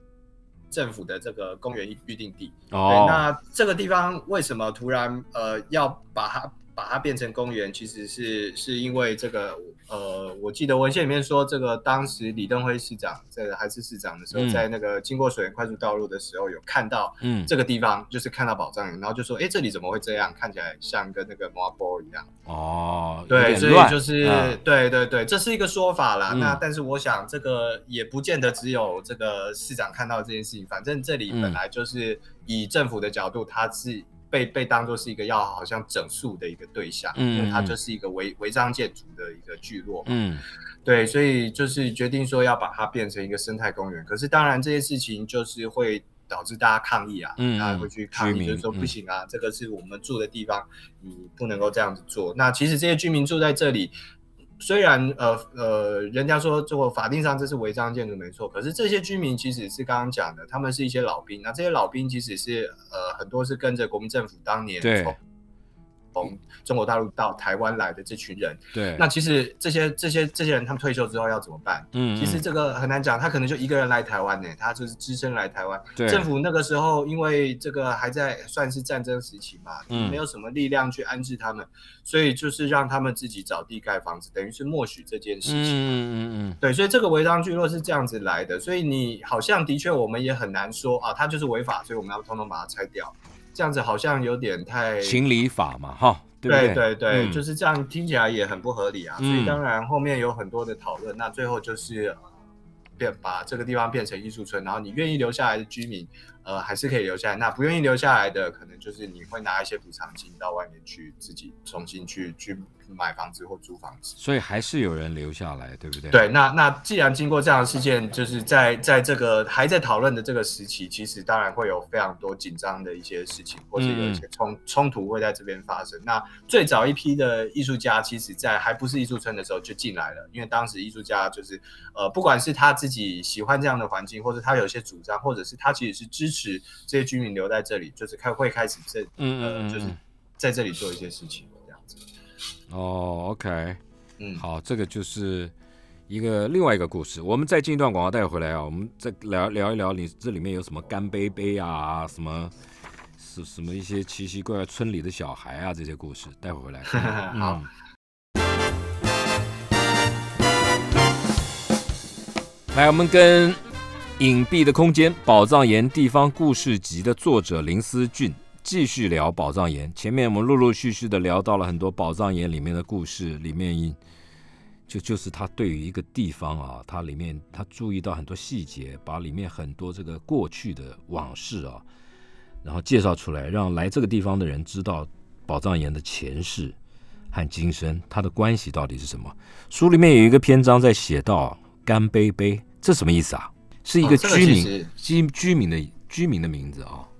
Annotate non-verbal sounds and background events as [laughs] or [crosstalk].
政府的这个公园预定地，对。哦，那这个地方为什么突然呃要把它把它变成公园？其实是是因为这个呃，我记得文献里面说，这个当时李登辉市长在还是市长的时候，嗯在那个经过水源快速道路的时候，有看到嗯，这个地方就是看到宝藏岩，然后就说，哎，这里怎么会这样？看起来像跟那个 marble 一样。哦，有对，点所以乱就是、啊对对对，这是一个说法啦。嗯那但是我想，这个也不见得只有这个市长看到这件事情。反正这嗯里本来就是以政府的角度，它是被被当做是一个要好像整肃的一个对象，嗯因为它嗯就是一个违违章建筑的一个聚落嘛。嗯，对，所以就是决定说要把它变成一个生态公园。可是当然这件事情就是会导致大家抗议啊，嗯大家会去抗居议，民就是说嗯不行啊，这个是我们住的地方，你不能够这样子做。那其实这些居民住在这里。虽然呃呃，人家说做法定上这是违章建筑没错，可是这些居民其实是刚刚讲的，他们是一些老兵，那这些老兵其实是呃很多是跟着国民政府当年对从从中国大陆到台湾来的这群人，对，那其实这些这些这些人，他们退休之后要怎么办？嗯，其实嗯这个很难讲，他可能就一个人来台湾呢、他就是只身来台湾。对政府那个时候因为这个还在算是战争时期嘛，嗯没有什么力量去安置他们，所以就是让他们自己找地盖房子，等于是默许这件事嗯情。嗯嗯对，所以这个违章聚落是这样子来的，所以你好像的确我们也很难说啊，它就是违法，所以我们要通通把它拆掉，这样子好像有点太嗯，情理法嘛，哈，对不对对？对对，嗯就是这样，听起来也很不合理啊。所嗯以当然后面有很多的讨论，那最后就是呃变把这个地方变成艺术村，然后你愿意留下来的居民，呃，还是可以留下来；那不愿意留下来的，可能就是你会拿一些补偿金到外面去自己重新去去买房子或租房子。所以还是有人留下来，对不对？对，那那既然经过这样的事件，就是在在这个还在讨论的这个时期，其实当然会有非常多紧张的一些事情，或者有嗯一些冲冲突会在这边发生。那最早一批的艺术家，其实在还不是艺术村的时候就进来了，因为当时艺术家就是呃，不管是他自己喜欢这样的环境，或者他有一些主张，或者是他其实是支持这些居民留在这里，就是开会开始这嗯，嗯呃，嗯就是嗯，在这里做一些事情这样子。哦，OK。嗯， [laughs] 好，这个就是一个另外一个故事。我们再进一段广告带回来啊，我们再聊聊一聊你这里面有什么干杯杯啊，什么什什么一些奇奇怪怪村里的小孩啊这些故事，带回来。好嗯。来，我们跟《隐蔽的空间：宝藏岩地方故事集》的作者林思俊继续聊宝藏岩。前面我们陆陆续续的聊到了很多宝藏岩里面的故事，里面一就就是他对于一个地方啊，他里面他注意到很多细节，把里面很多这个过去的往事啊，然后介绍出来，让来这个地方的人知道宝藏岩的前世和今生，它的关系到底是什么。书里面有一个篇章在写到“干杯杯”，这什么意思啊？是一个哦这个居其民、实居居民的居民的名字啊、